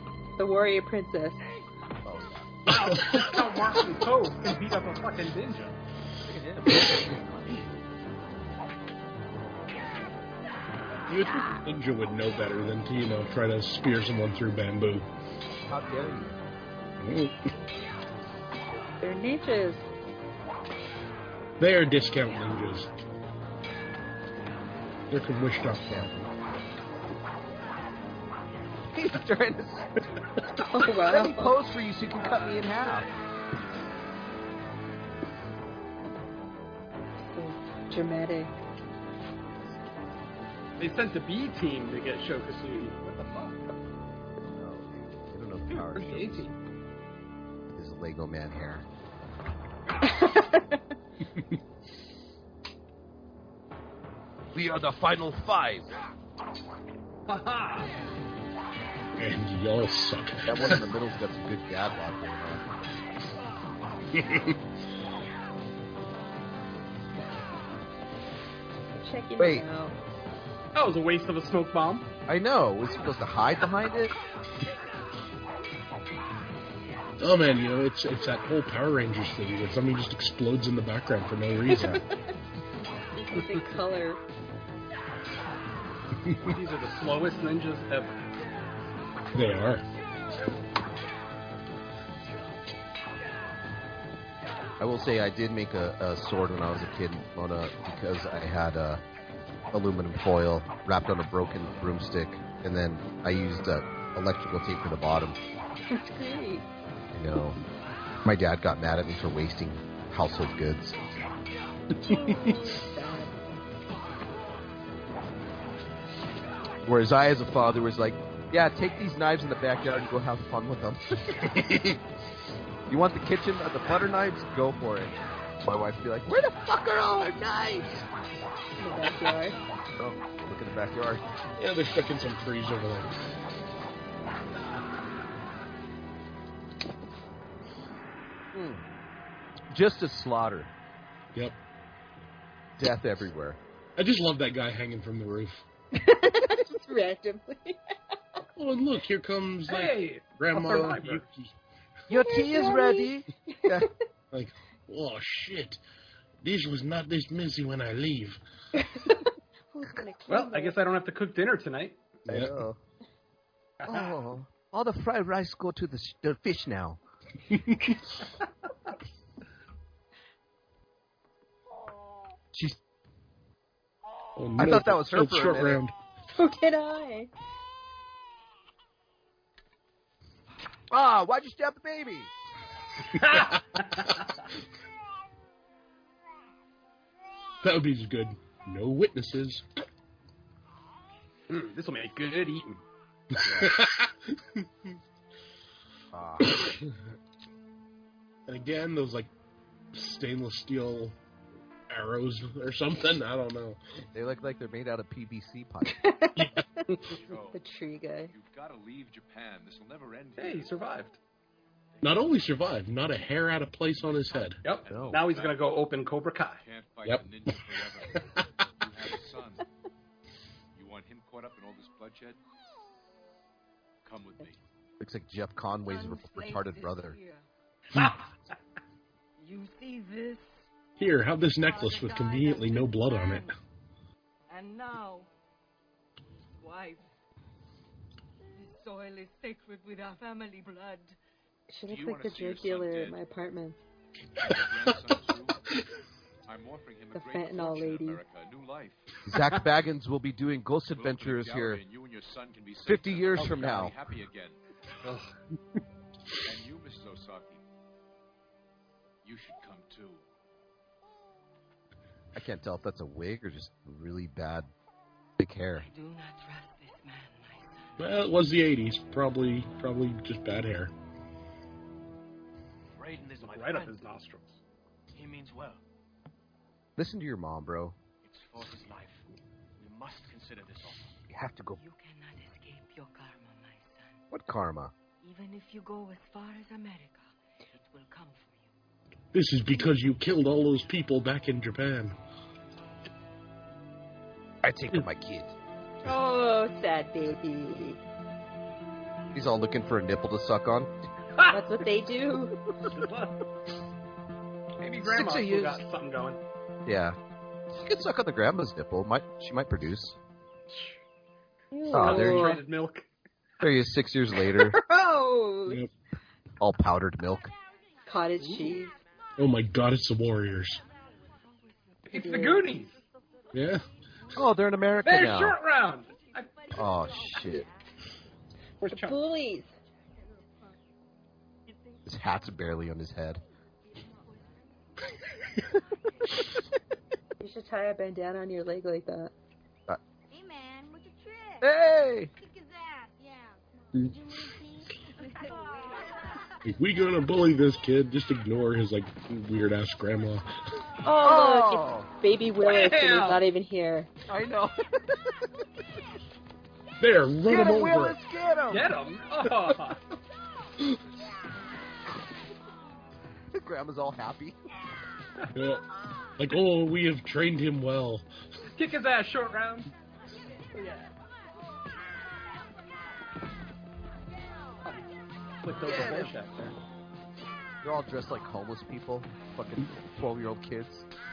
the warrior princess. Wow, that's how Martin Poe can beat up a fucking ninja. You would think a ninja would know better than to, you know, try to spear someone through bamboo. How dare you? They're ninjas. They are discount ninjas. They're from Wish.com. He's trying to Oh let wow. me pose for you so you can cut me in half. Dramatic. They sent the B team to get Shokasugi. What the fuck? No, I don't know if the power Where's the A shield is- team? is Lego Man hair. We are the final five. Haha! And y'all suck. That one in the middle's got some good gab lock going on. Checking Wait. it out. That was a waste of a smoke bomb. I know. We're supposed to hide behind it. Oh man, you know, it's it's that whole Power Rangers thing where something just explodes in the background for no reason. Because they color. These are the slowest ninjas ever. they are. I will say I did make a, a sword when I was a kid, Mona, because I had uh, aluminum foil wrapped on a broken broomstick, and then I used uh, electrical tape for the bottom. That's great. You know, my dad got mad at me for wasting household goods. Whereas I, as a father, was like, "Yeah, take these knives in the backyard and go have fun with them. you want the kitchen, uh, the butter knives? Go for it." My wife would be like, "Where the fuck are all our knives?" In the backyard. Oh, look in the backyard. Yeah, they're stuck in some trees over there. Hmm. Just a slaughter, Yep. death everywhere. I just love that guy hanging from the roof. Just randomly. Oh, and look, here comes like Hey! Grandma survivor. Yuki. Your tea is ready. Like, oh shit, this was not this messy when I leave. well, I guess I don't have to cook dinner tonight. I know. oh, all the fried rice go to the, s- the fish now. She's. Oh, I no. thought that was her Oh, for a short minute. round. So did I. Ah, why'd you stab the baby? That would be good. No witnesses. Mm, this will make good eating. Ah, And again, those like stainless steel arrows or something. I don't know. they look like they're made out of PVC pipe. Joe, The tree guy. you've got to leave Japan. This will never end. Hey, he survived. Not only survived, not a hair out of place on his head. Yep. No. Now he's gonna go open Cobra Kai. Can't fight Yep. the ninja forever. you have a son. You want him caught up in all this bloodshed? Come with me. Looks like Jeff Conway's re- retarded brother. Hmm. You see this? Here, have this necklace with conveniently no blood on it. And now, wife, this soil is sacred with our family blood. She Do looks you like the wanna see your drug son dealer dead? at my apartment. And your grandson, too? I'm offering him The a great fentanyl fortune in lady. America, a new life. Zach Baggins will be doing Ghost We'll open a Adventures gallery here. and you and your son can be safe 50 there. years Oh, from you'll be now. Happy again. and you, Mrs. Osaki, you should come too. I can't tell if that's a wig or just really bad thick hair. Do not trust this man, my son. Well, it was the '80s. Probably, probably just bad hair. Braden is my Right up friend. his nostrils. He means well. Listen to your mom, bro. It's for his life. We must consider this offer. You have to go. You cannot escape your karma, my son. What karma? Even if you go as far as America, it will come for you. This is because you killed all those people back in Japan. I take my kid. Oh, sad baby. He's all looking for a nipple to suck on. That's what they do. Maybe grandma Six of still yous. got something going. Yeah. You could suck on the grandma's nipple. Might she might produce. Ah, there you go. Concentrated milk. There he is six years later, Gross. Yep. all powdered milk. Cottage cheese. Oh my God, it's the Warriors. It's the Goonies. Yeah. Oh, they're in America There's now. short round. I, Oh shit. where's The Chunk? bullies. His hat's barely on his head. You should tie a bandana on your leg like that. Hey, man, what's your trick? Eh. Hey! Kick his ass, yeah. Mm. Did you really see? If we gonna bully this kid, just ignore his like weird ass grandma. Oh, look, it's baby Willis, and he's not even here. I know. There, run him over. get him! Get him. Oh. Grandma's all happy. Yeah. Like, oh, we have trained him well. Kick his ass, short round. Flicked over Get him. bullshit there. They're all dressed like homeless people, fucking twelve-year-old kids.